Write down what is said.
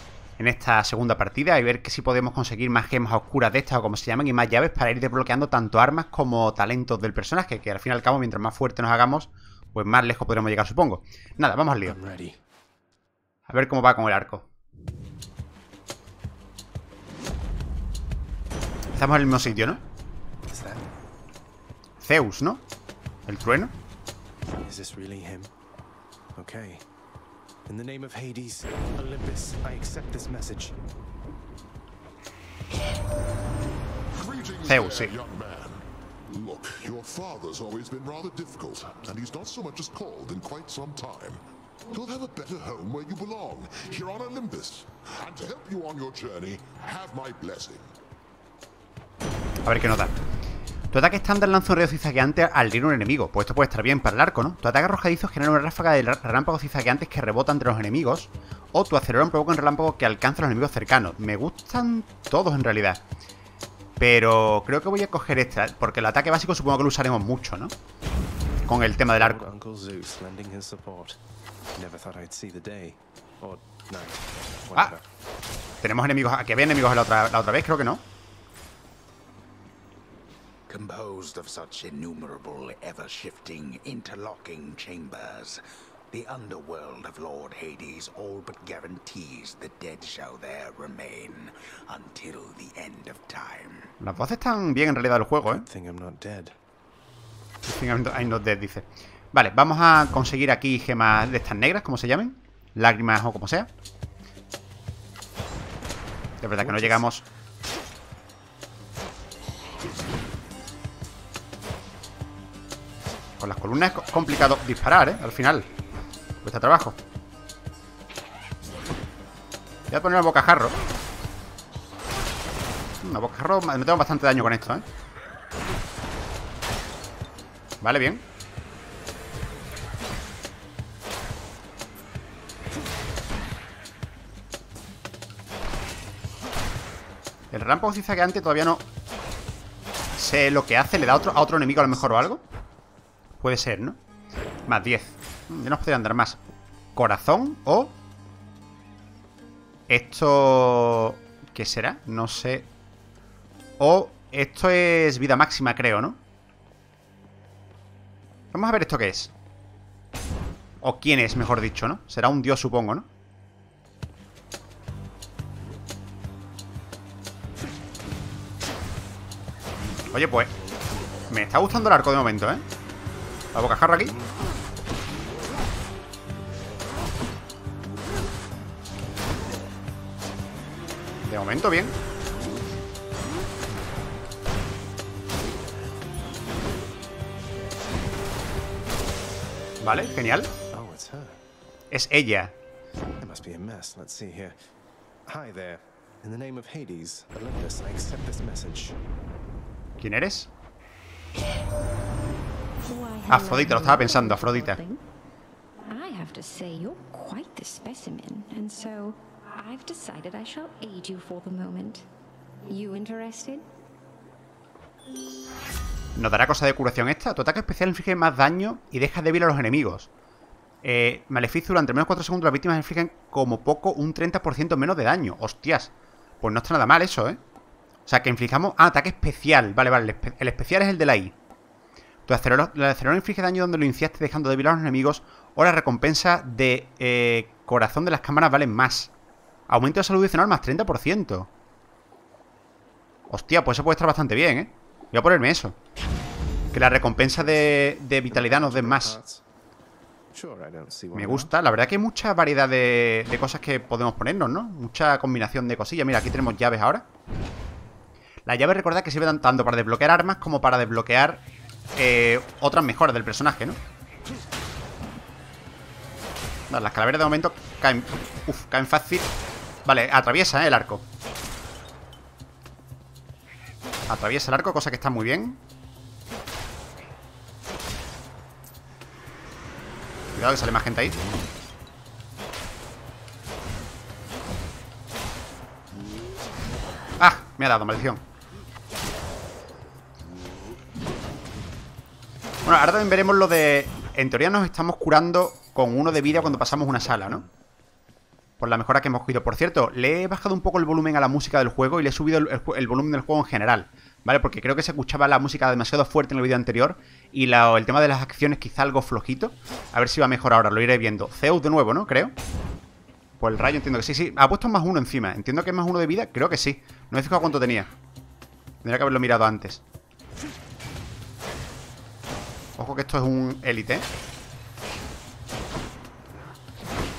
En esta segunda partida y ver que si podemos conseguir más gemas oscuras de estas o como se llaman y más llaves para ir desbloqueando tanto armas como talentos del personaje Que al fin y al cabo mientras más fuerte nos hagamos, pues más lejos podremos llegar supongo. Nada, vamos al lío. A ver cómo va con el arco. Estamos en el mismo sitio, ¿no? Zeus, ¿no? ¿El trueno? Is this really him? Okay. In the name of Hades, Olympus, I accept this message. Zeus, sí. young man. Look, your father's always been rather difficult, and he's not so much as called in quite some time. You'll have a better home where you belong, here on Olympus. And to help you on your journey, have my blessing. A ver qué nos da. Tu ataque estándar lanza un rayo cizaqueante al herir un enemigo. Pues esto puede estar bien para el arco, ¿no? Tu ataque arrojadizo genera una ráfaga de relámpagos cizaqueantes que rebota entre los enemigos. O tu acelerón provoca un relámpago que alcanza a los enemigos cercanos. Me gustan todos en realidad. Pero creo que voy a coger esta, porque el ataque básico supongo que lo usaremos mucho, ¿no? Con el tema del arco. Ah, tenemos enemigos. Aquí había enemigos la otra, la otra vez, creo que no. Composed of such innumerable, ever shifting, interlocking chambers, the underworld of Lord Hades all but guarantees the dead shall there remain until the end of time. Las voces están bien en realidad del juego, ¿eh? Think I'm not dead. I'm not dead, dice. Vale, vamos a conseguir aquí gemas de estas negras, como se llamen. Lágrimas o como sea. Es verdad que no llegamos. Con las columnas es co- complicado disparar, ¿eh? Al final. Cuesta trabajo. Voy a poner a bocajarro. A bocajarro me tengo bastante daño con esto, ¿eh? Vale, bien. El rampo cizaqueante todavía no sé lo que hace. ¿Le da otro, a otro enemigo a lo mejor o algo? Puede ser, ¿no? Más 10. Mm, Ya nos podrían dar más. Corazón o... Esto... ¿Qué será? No sé. O esto es vida máxima, creo, ¿no? Vamos a ver esto qué es. O quién es, mejor dicho, ¿no? Será un dios, supongo, ¿no? Oye, pues Me está gustando el arco de momento, ¿eh? La bocajarra aquí De momento, bien. Vale, genial. Oh. Es ella. ¿Quién eres? Afrodita, lo estaba pensando, Afrodita. darling. I have to say you're quite the specimen, and so I've decided I shall aid you for the moment. You interested? ¿Nos dará cosa de curación esta? Tu ataque especial inflige más daño y deja débil a los enemigos. Eh, maleficio durante menos 4 segundos las víctimas infligen como poco un 30% menos de daño. Hostias. Pues no está nada mal eso, ¿eh? O sea, que inflijamos... Ah, ataque especial. Vale, vale. El especial es el de la I. Tu acelerón inflige daño donde lo iniciaste dejando débil a los enemigos. O la recompensa de eh, corazón de las cámaras valen más. Aumento de salud adicional más 30%. Hostia, pues eso puede estar bastante bien, ¿eh? Voy a ponerme eso. Que la recompensa de, vitalidad nos den más. Me gusta. La verdad que hay mucha variedad de, cosas que podemos ponernos, ¿no? Mucha combinación de cosillas. Mira, aquí tenemos llaves ahora. Las llaves, recordad que sirven tanto para desbloquear armas como para desbloquear eh, otras mejoras del personaje, ¿no? Vale, las calaveras de momento caen... Uf, caen fácil. Vale, atraviesa, ¿eh? El arco. Atraviesa el arco, cosa que está muy bien. Cuidado que sale más gente ahí. Ah, me ha dado, maldición. Bueno, ahora también veremos lo de... En teoría nos estamos curando con uno de vida cuando pasamos una sala, ¿no? Por la mejora que hemos cogido. Por cierto, le he bajado un poco el volumen a la música del juego y le he subido el, volumen del juego en general. ¿Vale? Porque creo que se escuchaba la música demasiado fuerte en el vídeo anterior y el tema de las acciones quizá algo flojito. A ver si va mejor ahora, lo iré viendo. Zeus de nuevo, ¿no? Creo. Pues el rayo entiendo que sí, sí. Ha puesto más uno encima. Entiendo que es más uno de vida. Creo que sí. No he fijado cuánto tenía. Tendría que haberlo mirado antes. Ojo que esto es un élite.